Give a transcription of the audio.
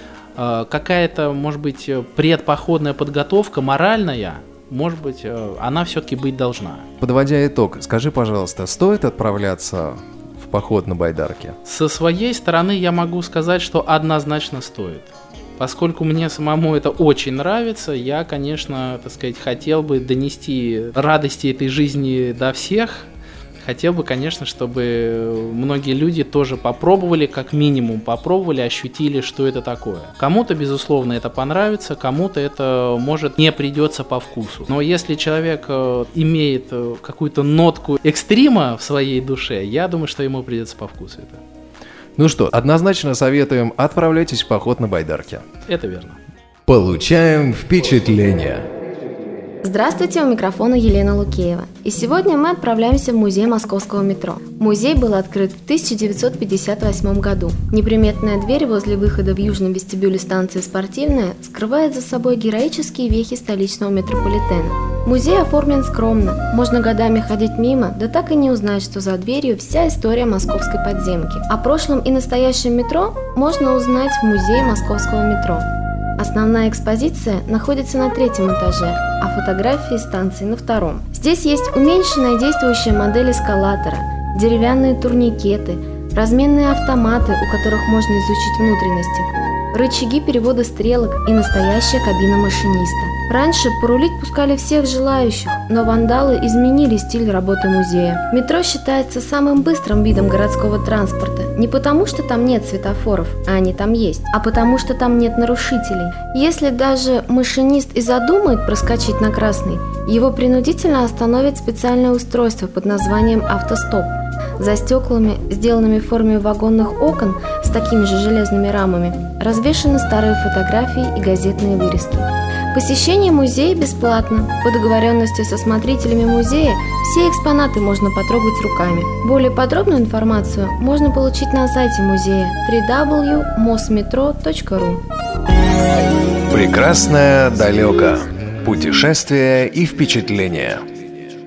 какая-то, может быть, э, предпоходная подготовка моральная, может быть, э, она все-таки быть должна. Подводя итог, скажи, пожалуйста, стоит отправляться в поход на байдарке? Со своей стороны я могу сказать, что однозначно стоит. Поскольку мне самому это очень нравится, я, конечно, так сказать, хотел бы донести радости этой жизни до всех. Хотел бы, конечно, чтобы многие люди тоже попробовали, как минимум попробовали, ощутили, что это такое. Кому-то, безусловно, это понравится, кому-то это, может, не придется по вкусу. Но если человек э, имеет э, какую-то нотку экстрима в своей душе, я думаю, что ему придется по вкусу это. Ну что, однозначно советуем, отправляйтесь в поход на байдарке. Это верно. Получаем впечатление. Здравствуйте, у микрофона Елена Лукеева. И сегодня мы отправляемся в музей московского метро. Музей был открыт в 1958 году. Неприметная дверь возле выхода в южном вестибюле станции «Спортивная» скрывает за собой героические вехи столичного метрополитена. Музей оформлен скромно, можно годами ходить мимо, да так и не узнать, что за дверью вся история московской подземки. О прошлом и настоящем метро можно узнать в музее московского метро. Основная экспозиция находится на третьем этаже, а фотографии станции на втором. Здесь есть уменьшенная действующая модель эскалатора, деревянные турникеты, разменные автоматы, у которых можно изучить внутренности, рычаги перевода стрелок и настоящая кабина машиниста. Раньше порулить пускали всех желающих, но вандалы изменили стиль работы музея. Метро считается самым быстрым видом городского транспорта не потому, что там нет светофоров, а они там есть, а потому, что там нет нарушителей. Если даже машинист и задумает проскочить на красный, его принудительно остановит специальное устройство под названием «автостоп». За стеклами, сделанными в форме вагонных окон с такими же железными рамами, развешаны старые фотографии и газетные вырезки. Посещение музея бесплатно. По договоренности со смотрителями музея Все экспонаты можно потрогать руками. Более подробную информацию можно получить на сайте музея www.mosmetro.ru Прекрасное далеко. Путешествия и впечатления.